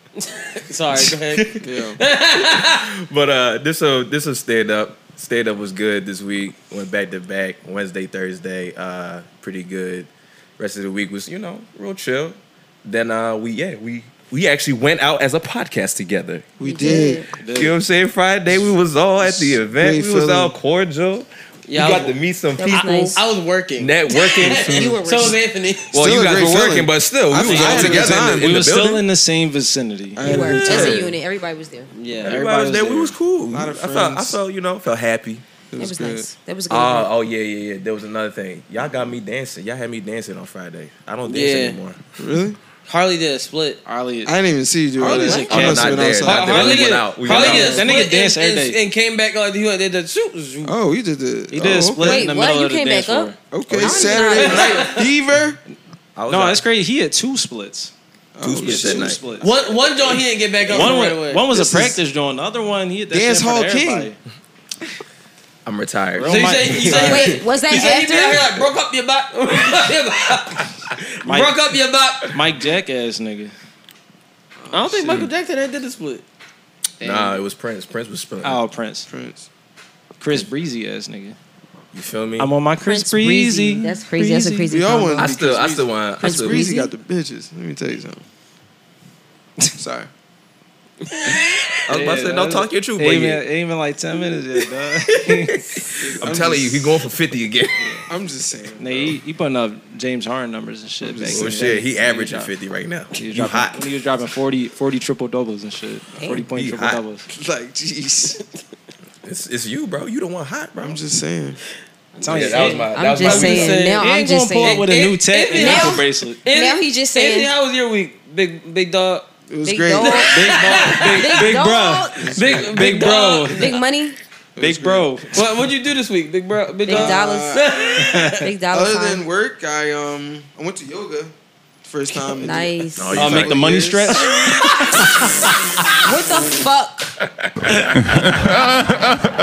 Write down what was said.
Sorry, go ahead. Yeah. But uh, this will this will stand up. Stand up was good this week. Went back to back Wednesday, Thursday. Uh, pretty good. Rest of the week was you know real chill. Then uh, we yeah we we actually went out as a podcast together. We did. You know what I'm saying? Friday we was all at the event. Great We was feeling. all cordial. Yeah, I we was- got to meet some That was people. nice. I was working. Networking. You were So was working. Anthony. well, Still you a guys great were working, feeling. but still, we I was think I all had a good together in time. the, in we the were still building. in the same vicinity. I You had a were good as time. a unit. Everybody was there. Yeah, Everybody was there. We was cool. Lot of I felt I friends. felt you know felt happy. It That was was good. nice. That was a good. Oh, event. oh yeah, yeah, yeah. There was another thing. Y'all got me dancing. Y'all had me dancing on Friday. I don't dance Yeah. anymore. Really? Harley did a split. Harley, I didn't even see you do all Harley's that. a I kid. must have Not been there. outside. Not there. Harley We did, went out. We Harley went did a out. That split nigga danced and, every and- day. and came back like he went did the shoot. shoot. Oh, you did the. he did oh, a split Wait, in the what? middle You of the came dance back floor. up? I Okay, don't even Saturday know. night fever. I was No, out. that's crazy. He had two splits. Oh, splits shit. that night. Splits. One one joint he didn't get back up One, from right wa- away. one was This a practice joint. The other one, he hit that Dance shit in front Hall of King. everybody. I'm retired. so you my- say you say Wait, was that you say he been out here after? like broke up your back, broke up your back, Mike- broke up your back. Mike Jackass nigga. I don't think Michael Jackson ever did a split. Nah, it was Prince. Prince was spinning. Oh, Prince. Prince. Chris Breezy ass nigga. You feel me? I'm on my Chris Prince Breezy. Breezy. That's crazy. That's a crazy. We all combo. went- I still, I still want. I Prince still, Breezy? Breezy got the bitches. Let me tell you something. Sorry. I was about to say, Yeah, don't that talk your truth, but Ain't yeah, even, ain't even like 10 minutes yet, dog. I'm telling you, he going for 50 again. I'm just saying. Nah, he, he putting up James Harden numbers and shit. Back in oh the shit, day. he averaging dropped- 50 right now. He was You dropping, hot? When he was dropping 40, 40 triple doubles and shit. Damn. 40 point He triple hot. doubles. Like, jeez. It's, it's you, bro. You don't want hot, bro. I'm just saying. I'm telling Yeah, you, that was my. That I'm was my just week. saying. Now he I'm ain't gonna just pull up saying. with a It- new tech it- and now- ankle bracelet. Now he just Anthony, saying- how was your week, big big dog? It was Big great. dog. Big, bro, big, big bro, dog. Big big, big bro, dog. Big money. big bro. What what'd you do this week, big bro? Big, Big dog? dollars. Big dollars. Other than work, I um I went to yoga. First time. in Nice. Oh, you Uh, talking- make the money Years. stretch. What the fuck? I